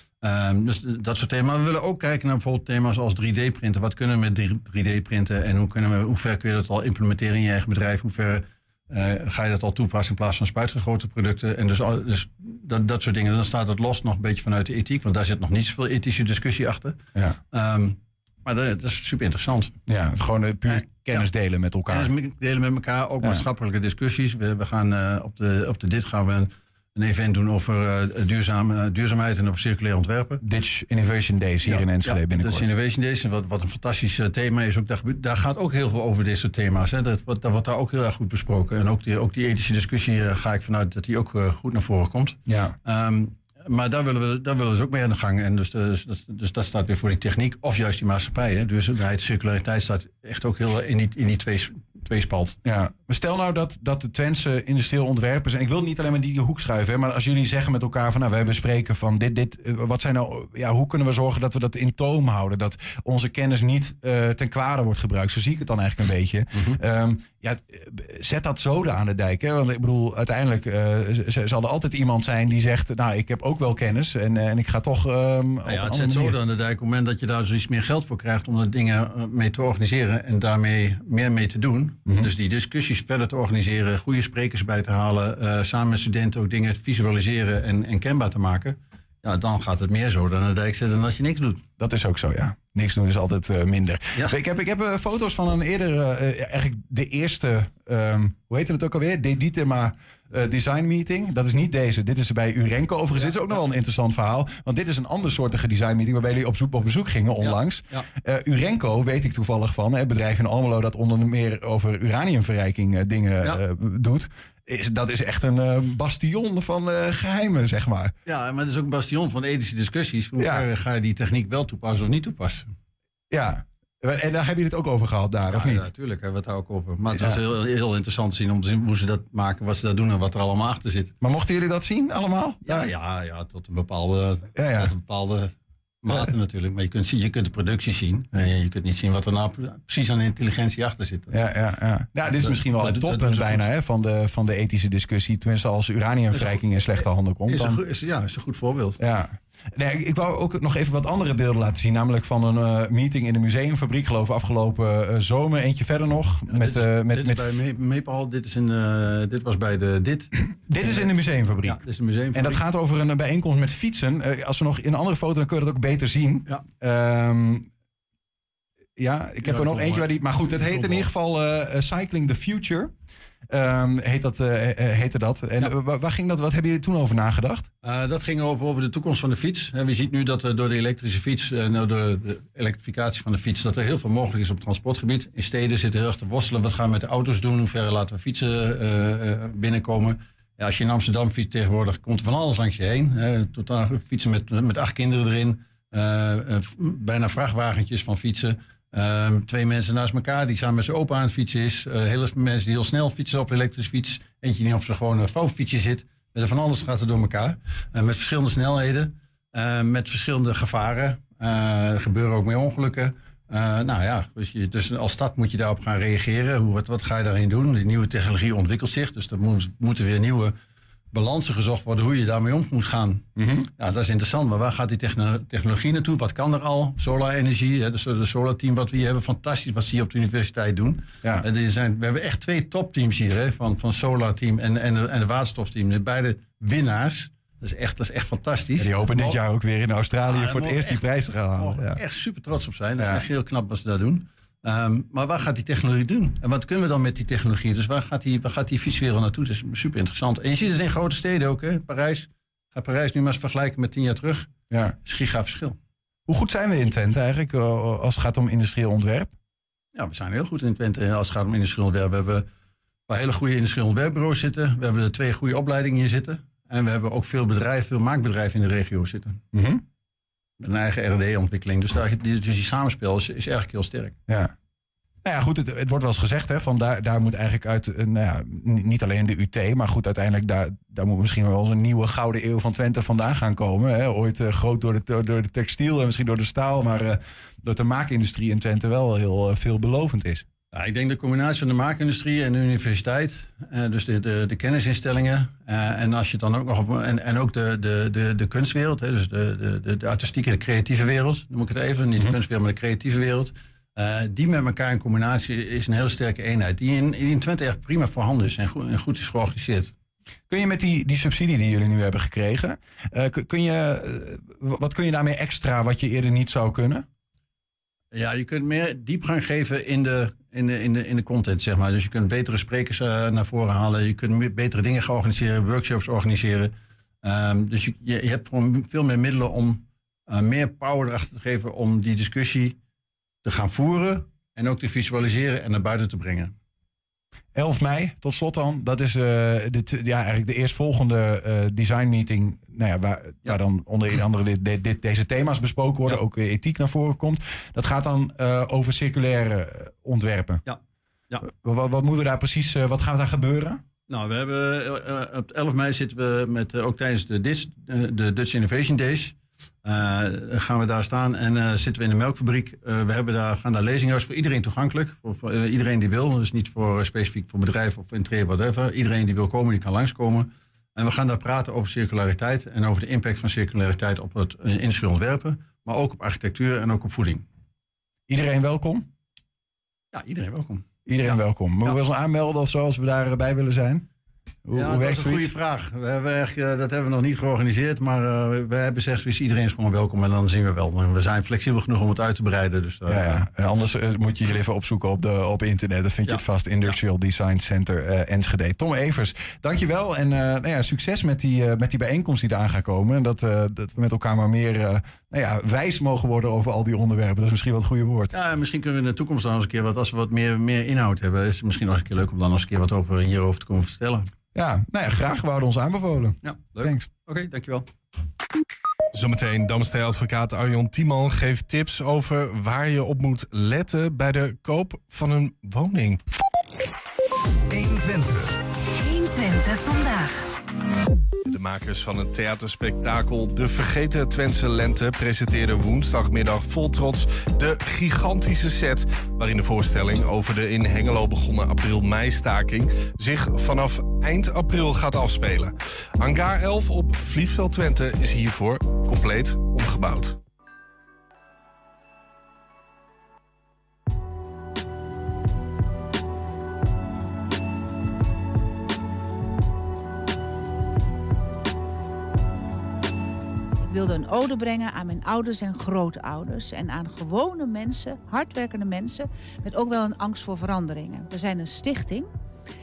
Ehm, dus eh, dat soort thema's. Maar we willen ook kijken naar bijvoorbeeld thema's als 3D-printen. Wat kunnen we met 3D-printen en hoe, kunnen we, hoe ver kun je dat al implementeren in je eigen bedrijf? Hoe ver eh, ga je dat al toepassen in plaats van spuitgegoten producten? En dus, al- dus dat, dat soort dingen. Dan staat het los nog een beetje vanuit de ethiek, want daar zit nog niet zoveel ethische discussie achter. Ja, Ehm, maar dat, dat is super interessant. ja het gewoon eh, puur Ja. kennis delen met elkaar. Kennis delen met elkaar, ook Ja. maatschappelijke discussies. We, we gaan eh, op, de, op de dit gaan we een, event doen over eh, duurzaam, eh, duurzaamheid en over circulair ontwerpen. Ditch Innovation Days hier in Enschede ja, binnenkort. Dat is Innovation Days, wat, wat een fantastisch eh, thema is. Ook, daar, daar gaat ook heel veel over dit soort thema's. Hè. Dat, wordt- dat wordt daar ook heel erg goed besproken. En ook die, ook die ethische discussie ga ik vanuit dat die ook goed naar voren komt. Ja, Ehm, maar daar willen, we, daar willen we dus ook mee aan de gang. En dus, dus, dus, dus dat staat weer voor die techniek of juist die maatschappij. Hè. Duurzaamheid, circulariteit staat echt ook heel in die, in die twee, tweespalt. ja. Maar stel nou dat, dat de Twentse industrieel ontwerpers... en ik wil niet alleen maar die hoek schuiven... Hè, maar als jullie zeggen met elkaar van... nou, wij bespreken van dit, dit... eh, wat zijn nou... ja, hoe kunnen we zorgen dat we dat in toom houden? Dat onze kennis niet eh, ten kwade wordt gebruikt. Zo zie ik het dan eigenlijk een beetje. Ehm, ja, eh, zet dat zoden aan de dijk. Hè? Want ik bedoel, uiteindelijk z- zal er altijd iemand zijn die zegt... nou, ik heb ook wel kennis en, en ik ga toch... Nou een ja, het zet manier- zo aan de dijk. Op het moment dat je daar dus iets meer geld voor krijgt om er dingen mee te organiseren en daarmee meer mee te doen. Mhm. Dus die discussies verder te organiseren, goede sprekers bij te halen, eh, samen met studenten ook dingen visualiseren en, en kenbaar te maken. Ja, dan gaat het meer zo aan de dijk zetten dan als je niks doet. Dat is ook zo, ja. Niks doen is altijd eh, minder. Ja. Ik heb, ik heb eh, foto's van een eerder, eigenlijk de eerste, ehm, hoe heet het ook alweer? De Eh, Design Meeting. Dat is niet deze. Dit is bij Urenco. Overigens, dit is ook nog wel een interessant verhaal. Want dit is een andersoortige design meeting waarbij jullie op, zoek, op bezoek gingen onlangs. ja. Eh, Urenco weet ik toevallig van. Het bedrijf in Almelo dat onder meer over uraniumverrijking eh, dingen doet. Is, dat is echt een bastion van eh, geheimen, zeg maar. Ja, maar het is ook een bastion van ethische discussies. Hoe ver ga je die techniek wel toepassen of niet toepassen? Ja. En daar heb je het ook over gehad daar, of niet? Ja, natuurlijk hebben we het daar ook over. Maar het was heel, heel interessant te zien om te zien hoe ze dat maken, wat ze dat doen en wat er allemaal achter zit. Maar mochten jullie dat zien allemaal? Ja, ja, ja tot een bepaalde, Ja, ja. Tot een bepaalde mate natuurlijk. Maar je kunt, zien, je kunt de productie zien. En je kunt niet zien wat er nou precies aan intelligentie achter zit. Ja, ja, ja. ja dit is misschien wel dat- het toppunt bijna hè, van, de, van de ethische discussie. Tenminste, als uraniumverrijking in slechte handen komt. Is Dan, is, ja, is een goed voorbeeld. ja. Nee, ik, wou ook nog even wat andere beelden laten zien. Namelijk van een eh, meeting in de museumfabriek, geloof ik, afgelopen eh, zomer. Eentje verder nog. Ja, met, dit, is, eh, met, dit, met, is bij Me- Maple, dit, is in, eh, dit was bij de dit. dit is in de museumfabriek. Ja, dit is een museum. En dat gaat over een bijeenkomst met fietsen. Eh, als we nog in een andere foto, dan kun je dat ook beter zien. Ja. Ehm, ja, ik heb Ja, er nog eentje maar. waar die. Maar goed, het heet in ieder geval eh, eh, Cycling the Future. Ehm, heet dat, eh, heette dat. En Ja. waar, waar ging dat? Wat hebben jullie toen over nagedacht? Dat ging over, over de toekomst van de fiets. En we zien nu dat door de elektrische fiets en door de, de elektrificatie van de fiets, dat er heel veel mogelijk is op het transportgebied. In steden zitten heel erg te worstelen. Wat gaan we met de auto's doen? Hoe ver laten we fietsen binnenkomen? Ja, als je in Amsterdam fietst tegenwoordig, komt er van alles langs je heen. totaal fietsen met, met acht kinderen erin. Bijna vrachtwagentjes van fietsen. Eh, twee mensen naast elkaar die samen met z'n open aan het fietsen is. Eh hele mensen die heel snel fietsen op een elektrische fiets. Eentje die op zijn gewone vouwfietsje zit. Met van alles gaat er door elkaar. Eh, met verschillende snelheden. eh, met verschillende gevaren. Er gebeuren ook meer ongelukken. Nou ja, dus, dus als stad moet je daarop gaan reageren. Hoe, wat, wat ga je daarin doen? Die nieuwe technologie ontwikkelt zich. Dus er moet- moeten weer nieuwe balansen gezocht worden hoe je daarmee om moet gaan. Ja, dat is interessant. Maar waar gaat die techno- technologie naartoe? Wat kan er al? Solar-energie, hè, dus de solar-team wat we hier hebben. Fantastisch wat ze hier op de universiteit doen. Ja. Eh, er zijn, we hebben echt twee topteams hier, hè, van, van solar-team en, en, de- en de waterstofteam. De beide winnaars. Dat is echt, dat is echt fantastisch. Die hopen dit jaar ook weer in Australië Ah, voor het eerst die prijs te gaan halen. Ja. echt super trots op zijn. Dat Ja. is echt heel knap wat ze daar doen. Ehm, maar waar gaat die technologie doen? En wat kunnen we dan met die technologie? Dus waar gaat die, waar gaat die fietswereld naartoe? Dat is super interessant. En je ziet het in grote steden ook. Hè? Parijs. Ga Parijs nu maar eens vergelijken met tien jaar terug. Ja. Dat is een giga verschil. Hoe goed zijn we in Twente eigenlijk eh, als het gaat om industrieel ontwerp? Ja, we zijn heel goed in Twente als het gaat om industrieel ontwerp. We hebben een hele goede industrieel ontwerpbureaus zitten. We hebben er twee goede opleidingen hier zitten. En we hebben ook veel bedrijven, veel maakbedrijven in de regio zitten. Mhm. met een eigen RD-ontwikkeling. Dus, dus die samenspel is, is eigenlijk heel sterk. Ja. Nou ja, goed, het, het wordt wel eens gezegd, hè, van daar, daar moet eigenlijk uit, eh, nou ja, niet alleen de UT, maar goed, uiteindelijk daar, daar moet misschien wel eens een nieuwe gouden eeuw van Twente vandaan gaan komen. Hè. Ooit eh, groot door de, door de textiel en misschien door de staal, maar eh, dat de maakindustrie in Twente wel heel eh, veelbelovend is. Ja, ik denk de combinatie van de maakindustrie en de universiteit, eh, dus de, de, de kennisinstellingen, eh, en als je dan ook nog op, en, en ook de, de, de, de kunstwereld, hè, dus de, de, de, de artistieke, de creatieve wereld, noem ik het even, niet de kunstwereld, maar de creatieve wereld, eh, die met elkaar in combinatie is een heel sterke eenheid, die in, in Twente echt prima voorhanden is en goed, en goed is georganiseerd. Kun je met die, die subsidie die jullie nu hebben gekregen, kun, je, wat kun je daarmee extra wat je eerder niet zou kunnen? Ja, je kunt meer diepgang geven in de, in de, in de, in de content, zeg maar. Dus je kunt betere sprekers eh, naar voren halen. Je kunt betere dingen gaan organiseren, workshops organiseren. Ehm, dus je, je, je hebt gewoon veel meer middelen om eh, meer power erachter te geven... om die discussie te gaan voeren en ook te visualiseren en naar buiten te brengen. 11 mei, tot slot dan. Dat is eh, de, ja, eigenlijk de eerstvolgende eh design meeting. Nou ja, waar, waar dan onder andere dit, dit, dit- deze thema's besproken worden. Ja. Ook ethiek naar voren komt. Dat gaat dan eh, over circulaire ontwerpen. Ja. Ja. Wat, wat moeten we daar precies, wat gaat daar gebeuren? Nou, we hebben op 11 mei zitten we met, ook tijdens de, de Dutch Innovation Days. Eh, gaan we daar staan en eh, zitten we in de melkfabriek. Eh, we hebben daar, gaan daar lezingen, dat is voor iedereen toegankelijk. Voor, voor, iedereen die wil, dus niet voor, specifiek voor bedrijven of intree, whatever. Iedereen die wil komen, die kan langskomen. En we gaan daar praten over circulariteit en over de impact van circulariteit op het industrieel ontwerpen. Maar ook op architectuur en ook op voeding. Iedereen welkom? Ja, iedereen welkom. Iedereen Ja. welkom. Moeten we Ja. ons aanmelden of zo als we daarbij willen zijn? Hoe, ja, hoe dat is een goede vraag. We hebben echt, eh, dat hebben we nog niet georganiseerd, maar eh, we hebben gezegd, dus iedereen is gewoon welkom en dan zien we wel. Maar we zijn flexibel genoeg om het uit te breiden. Dus, eh, Ja, ja. En anders moet je jullie even opzoeken op, de, op internet. Dan vind je het vast. Industrial Design Center Enschede. Tom Evers, dankjewel. En nou ja, succes met die, met die bijeenkomst die eraan gaat komen. En dat, dat we met elkaar maar meer nou ja, wijs mogen worden over al die onderwerpen. Dat is misschien wel het goede woord. Ja, en misschien kunnen we in de toekomst dan eens een keer wat, als we wat meer, meer inhoud hebben, is het misschien nog eens een keer leuk om dan eens een keer wat over, hierover te komen vertellen. Ja, nou ja, graag. We houden ons aanbevolen. Ja, leuk. Thanks. Oké, dankjewel. Zometeen Damstee-advocaat Arjon Tiemann geeft tips over waar je op moet letten bij de koop van een woning. 120 vandaag. De makers van het theaterspektakel De Vergeten Twentse Lente presenteerden woensdagmiddag vol trots de gigantische set waarin de voorstelling over de in Hengelo begonnen april-mei-staking zich vanaf eind april gaat afspelen. Hangar 11 op Vliegveld Twente is hiervoor compleet omgebouwd. Wilde een ode brengen aan mijn ouders en grootouders. En aan gewone mensen, hardwerkende mensen. Met ook wel een angst voor veranderingen. We zijn een stichting.